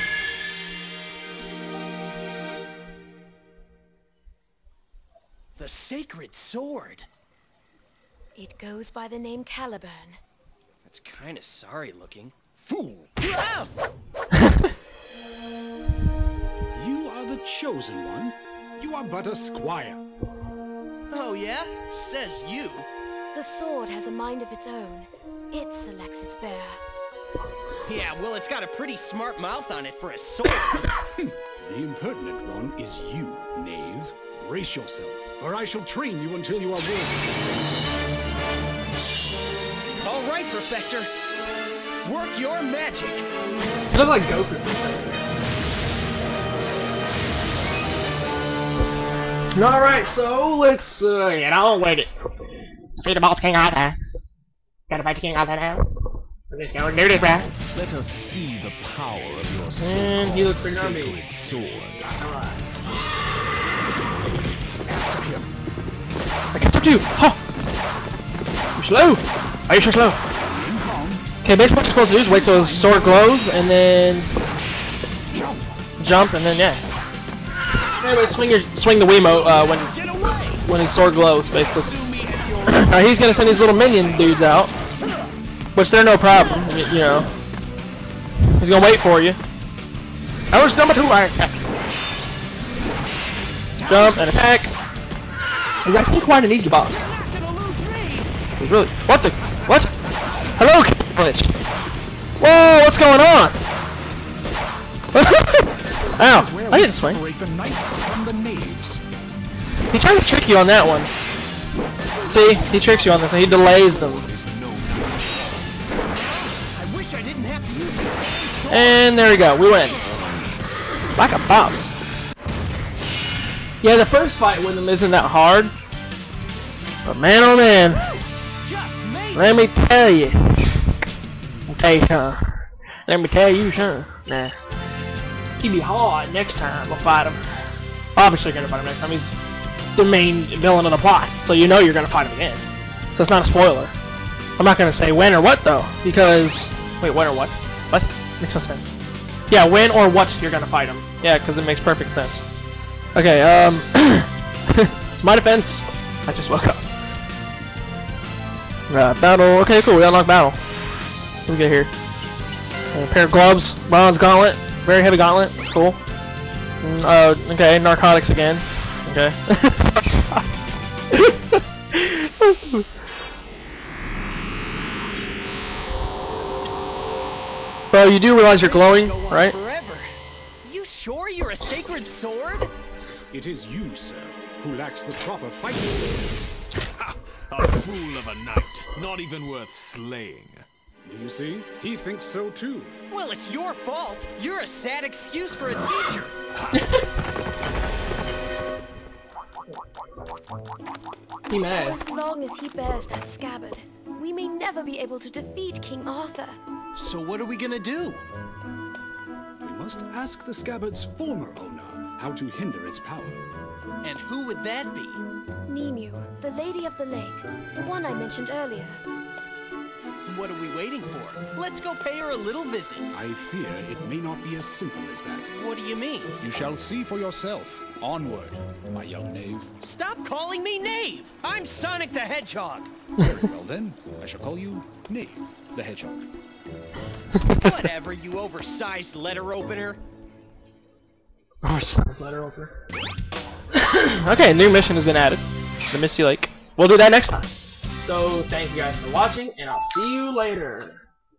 The sacred sword. It goes by the name Caliburn. That's kind of sorry looking. Fool! You are the chosen one. You are but a squire. Oh yeah? Says you. The sword has a mind of its own. It selects its bearer. Yeah, well, it's got a pretty smart mouth on it for a sword. The impertinent one is you, knave. Brace yourself, for I shall train you until you are worthy. All right, Professor. Work your magic. You look like Goku. Alright, so let's uh, get on with it. Defeat the boss King Arthur. Gotta fight the King Arthur now. We're just gonna do this, bruh. Let us see the power of your And he looks pretty so-called sacred sword. Alright. I catch up to you! Huh! You're slow! Are you so slow? Okay, basically what you're supposed to do is wait till the sword glows, and then... Jump, and then, yeah. Anyway, swing your, swing the Wiimote, uh, when, when his sword glows, basically. Now he's gonna send these little minion dudes out, which they're no problem, you know. He's gonna wait for you. I was number two, I attack. Jump and attack. He's actually quite an easy boss. He's really. What the? What? Hello, Whoa, what's going on? Ow! I didn't swing. He tried to trick you on that one. See, he tricks you on this, and he delays them. And there we go, we win. Like a boss. Yeah, the first fight with him isn't that hard. But man, oh man, let me tell you. Let me tell you something. Let me tell you something. Nah. He'd be hard next time we'll fight him. Obviously gonna fight him next time. He's the main villain of the plot. So you know you're gonna fight him again. So it's not a spoiler. I'm not gonna say when or what though, because wait, when or what? What? Makes no sense. Yeah, when or what you're gonna fight him. Yeah, because it makes perfect sense. Okay, um, it's my defense. I just woke up. Uh, battle. Okay, cool. We unlock battle. What do we get here? A pair of gloves, bronze gauntlet, very heavy gauntlet. It's cool. Mm, uh, okay, narcotics again. Okay. Bro, you do realize you're glowing, right? Forever. You sure you're a sacred sword? It is you, sir, who lacks the proper fighting skills. A fool of a knight, not even worth slaying. You see, he thinks so too. Well, it's your fault. You're a sad excuse for a teacher. He mad. For as long as he bears that scabbard, we may never be able to defeat King Arthur. So what are we gonna do? We must ask the scabbard's former owner how to hinder its power. And who would that be? Nimue, the Lady of the Lake, the one I mentioned earlier. What are we waiting for? Let's go pay her a little visit. I fear it may not be as simple as that. What do you mean? You shall see for yourself. Onward, my young knave. Stop calling me Knave! I'm Sonic the Hedgehog! Very well then, I shall call you Knave, the Hedgehog. Whatever, you oversized letter opener. Oversized letter opener. okay, a new mission has been added. The Misty Lake. We'll do that next time. So, thank you guys for watching, and I'll see you later.